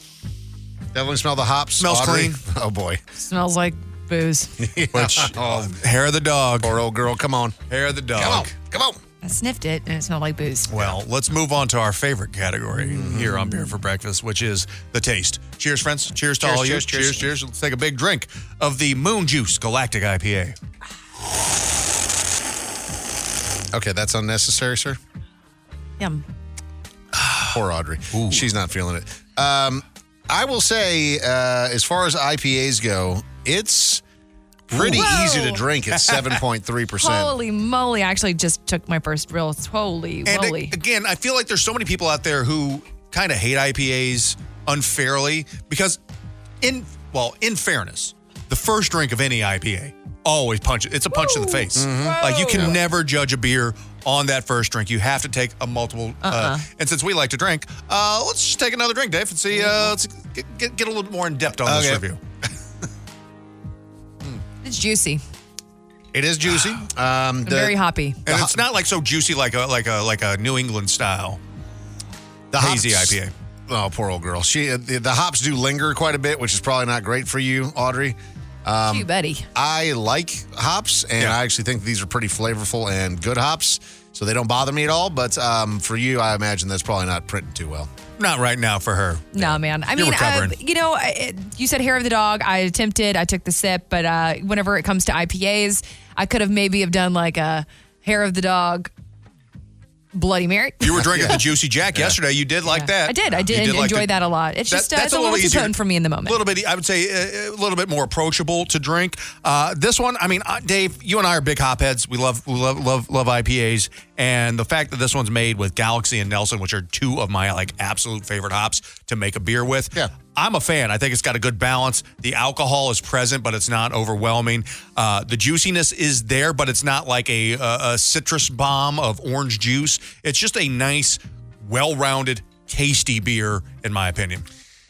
Definitely smell the hops. Smells Audrey. clean. Oh boy. Smells like booze. which oh, hair of the dog. poor old girl. Come on. Hair of the dog. Come on. Come on. I sniffed it and it smelled like booze. Well, let's move on to our favorite category Mm-hmm. here on Beer for Breakfast, which is the taste. Cheers, friends. Cheers to Cheers, all cheers, you. cheers. cheers, cheers. Let's take a big drink of the Moon Juice Galactic IPA. Okay, that's unnecessary, sir. Yum. Poor Audrey. She's not feeling it. Um, I will say, uh, as far as IPAs go, it's pretty Whoa. easy to drink at 7.3%. Holy moly. I actually just took my first real. Holy And a- moly. again, I feel like there's so many people out there who kind of hate IPAs unfairly because, in well, in fairness, the first drink of any IPA always punches. It's a punch to the face. Like you can never judge a beer on that first drink. You have to take a multiple. uh Uh-uh. and since we like to drink, uh, let's just take another drink, Dave, and see. Uh, let's get, get, get a little more in depth on this Okay. review. It's juicy It is juicy. Um, and the- very hoppy. And it's not like so juicy like a like a like a New England style The hazy hops- IPA. Oh, poor old girl. She uh, the, the hops do linger quite a bit, which is probably not great for you, Audrey. Um, Cute buddy. I like hops, and I actually think these are pretty flavorful and good hops, so they don't bother me at all. But um, for you, I imagine that's probably not printing too well. Not right now for her. Nah, man. I You're mean, uh, recovering. you know, I- it, you said hair of the dog. I attempted. I took the sip, but uh, whenever it comes to IPAs, I could have maybe have done like a hair of the dog, Bloody Mary. You were drinking the Juicy Jack yesterday. You did like that. I did. I did, You like enjoy the- that a lot. It's That- just uh, that's it's a a little little too easier. potent for me in the A moment. little bit, I would say, uh, a little bit more approachable to drink. Uh, this one, I mean, uh, Dave, you and I are big hopheads. We love, we love, love, love IPAs, and the fact that this one's made with Galaxy and Nelson, which are two of my like absolute favorite hops to make a beer with. Yeah, I'm a fan. I think it's got a good balance. The alcohol is present, but it's not overwhelming. Uh, the juiciness is there, but it's not like a, a, a citrus bomb of orange juice. It's just a nice, well-rounded, tasty beer, in my opinion.